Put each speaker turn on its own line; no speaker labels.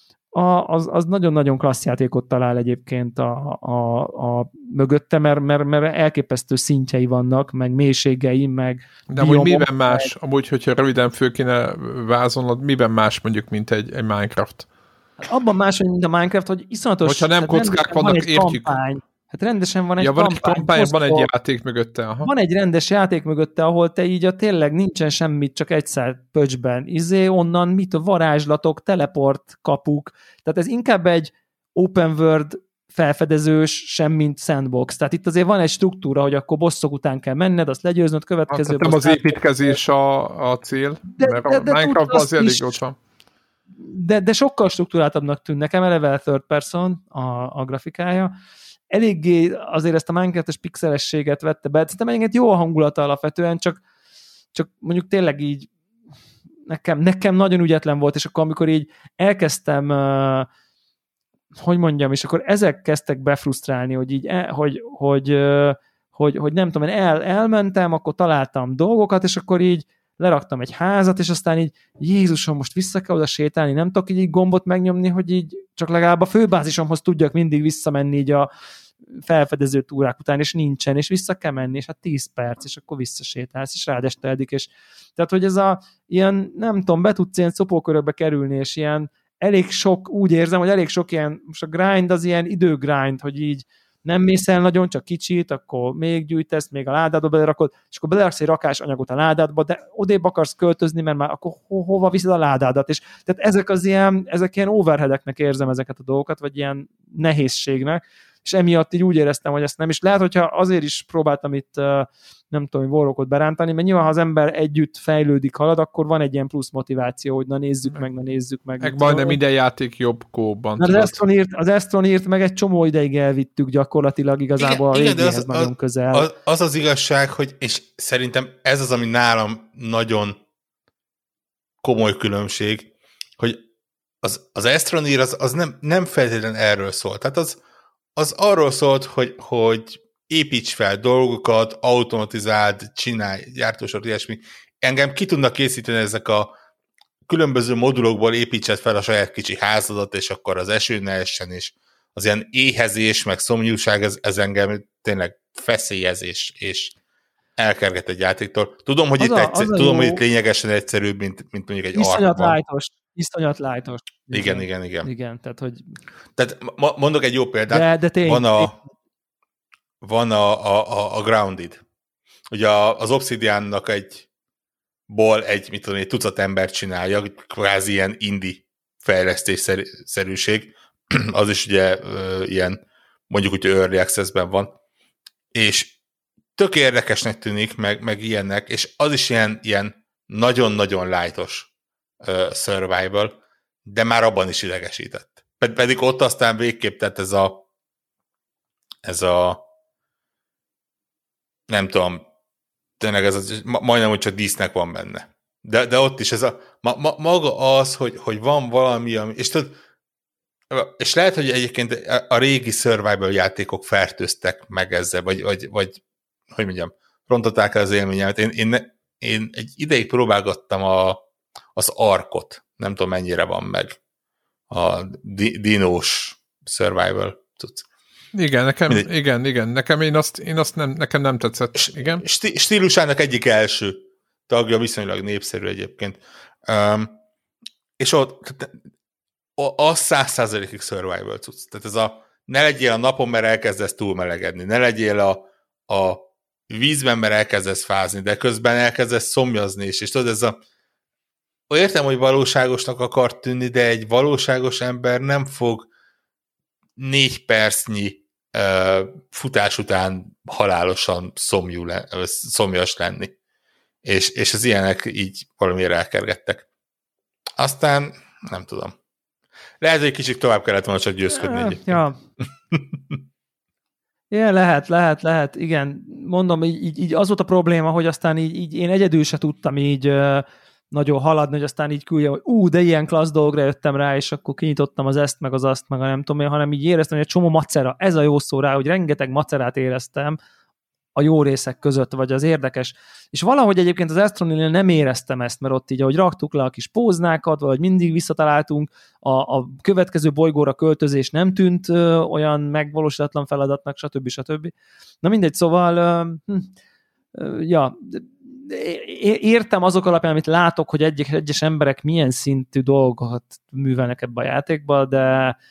a, az, az nagyon-nagyon klassz játékot talál egyébként a, a, a mögötte, mert, mert, mert elképesztő szintjei vannak, meg mélységei, meg
De amúgy miben más, meg... amúgy, hogyha röviden föl kéne vázolnod, miben más mondjuk, mint egy, egy Minecraft?
Abban más, mint a Minecraft, hogy iszonyatos...
Hogyha nem kockák vannak, van értjük. Kampány,
Hát rendesen van egy
ja, van
kampány.
Egy kampány van egy játék mögötte. Aha.
Van egy rendes játék mögötte, ahol te így a tényleg nincsen semmit, csak egyszer pöcsben. Izé, onnan mit a varázslatok, teleport kapuk. Tehát ez inkább egy open world felfedezős, sem mint sandbox. Tehát itt azért van egy struktúra, hogy akkor bosszok után kell menned, azt legyőznöd, következő
hát, nem az építkezés a, a cél, de, mert de, de, a Minecraft az elég ott van.
De, de sokkal struktúráltabbnak tűn nekem, eleve third person a, a grafikája, eléggé azért ezt a Minecraft-es pixelességet vette be, szerintem egyébként jó a hangulata alapvetően, csak, csak mondjuk tényleg így nekem, nekem nagyon ügyetlen volt, és akkor amikor így elkezdtem hogy mondjam, és akkor ezek kezdtek befrusztrálni, hogy így, e, hogy, hogy, hogy, hogy nem tudom, én el, elmentem, akkor találtam dolgokat, és akkor így leraktam egy házat, és aztán így Jézusom, most vissza kell oda sétálni, nem tudok így, így gombot megnyomni, hogy így csak legalább a főbázisomhoz tudjak mindig visszamenni így a felfedező túrák után, és nincsen, és vissza kell menni, és hát 10 perc, és akkor visszasétálsz, és rád estedik, és tehát, hogy ez a ilyen, nem tudom, be tudsz ilyen szopókörökbe kerülni, és ilyen elég sok, úgy érzem, hogy elég sok ilyen, most a grind az ilyen időgrind, hogy így nem mész el nagyon, csak kicsit, akkor még gyűjtesz, még a ládádba belerakod, és akkor beleraksz egy rakás anyagot a ládádba, de odébb akarsz költözni, mert már akkor ho- hova viszed a ládádat, és tehát ezek az ilyen, ezek ilyen overheadeknek érzem ezeket a dolgokat, vagy ilyen nehézségnek, és emiatt így úgy éreztem, hogy ezt nem, és lehet, hogyha azért is próbáltam itt nem tudom, Warrockot berántani, mert nyilván ha az ember együtt fejlődik, halad, akkor van egy ilyen plusz motiváció, hogy na nézzük meg, na nézzük meg.
Meg majdnem minden játék jobb kóban.
Az Estron, írt, az Estron írt meg egy csomó ideig elvittük gyakorlatilag igazából igen, a igen, az, nagyon
az,
közel.
Az, az az igazság, hogy, és szerintem ez az, ami nálam nagyon komoly különbség, hogy az, az Estronír az, az nem, nem feltétlenül erről szól. Tehát az, az arról szólt, hogy, hogy építs fel dolgokat, automatizáld, csinálj, gyártósor, ilyesmi. Engem ki tudnak készíteni ezek a különböző modulokból építsed fel a saját kicsi házadat, és akkor az eső ne essen, és az ilyen éhezés, meg szomjúság, ez, ez engem tényleg feszélyezés, és elkerget egy játéktól. Tudom, hogy, az itt, a, egyszer, tudom, hogy itt lényegesen egyszerűbb, mint, mint mondjuk egy
Iszonyat lájtos. Iszonyat lájtos.
Igen, igen, igen.
Igen, tehát hogy...
Tehát mondok egy jó példát. De, de tény, van a, van a, a, a Grounded. Ugye az Obsidiannak egy ból egy, mit tudom, egy tucat ember csinálja, kvázi ilyen indie fejlesztésszerűség. Az is ugye ilyen, mondjuk úgy Early Access-ben van. És tök érdekesnek tűnik, meg, meg ilyennek, és az is ilyen, ilyen nagyon-nagyon lightos uh, survival, de már abban is idegesített. Ped- pedig ott aztán végképp tett ez a ez a nem tudom, tényleg ez az, majdnem, hogy csak dísznek van benne. De, de ott is ez a, ma, ma, maga az, hogy, hogy van valami, ami, és tudod, és lehet, hogy egyébként a régi survival játékok fertőztek meg ezzel, vagy, vagy, vagy hogy mondjam, rontották el az élményemet. Én, én, én egy ideig próbálgattam a, az arkot, nem tudom mennyire van meg, a di, dinós survival tudsz.
Igen, nekem, igen, igen, nekem én azt, én azt nem, nekem nem tetszett, igen.
Sti, stílusának egyik első tagja, viszonylag népszerű egyébként. Um, és ott az száz százalékig survival tudsz. Tehát ez a ne legyél a napon, mert elkezdesz túlmelegedni, ne legyél a, a vízben, mert elkezdesz fázni, de közben elkezdesz szomjazni is, és tudod, ez a értem, hogy valóságosnak akar tűnni, de egy valóságos ember nem fog négy percnyi uh, futás után halálosan szomjú le, szomjas lenni. És, és az ilyenek így valamiért elkergettek. Aztán nem tudom. Lehet, hogy egy kicsit tovább kellett volna csak győzködni.
Ja, ja. Igen, lehet, lehet, lehet, igen. Mondom, így, így, az volt a probléma, hogy aztán így, így én egyedül se tudtam így nagyon haladni, hogy aztán így küldjem, hogy ú, de ilyen klassz dolgra jöttem rá, és akkor kinyitottam az ezt, meg az azt, meg a nem tudom én, hanem így éreztem, hogy egy csomó macera, ez a jó szó rá, hogy rengeteg macerát éreztem, a jó részek között, vagy az érdekes. És valahogy egyébként az Astronél nem éreztem ezt, mert ott így, ahogy raktuk le a kis póznákat, vagy mindig visszataláltunk, a, a következő bolygóra költözés nem tűnt ö, olyan megvalósítatlan feladatnak, stb. stb. Na mindegy, szóval ö, hm, ö, ja, értem azok alapján, amit látok, hogy egyes, egyes emberek milyen szintű dolgokat művelnek ebbe a játékba, de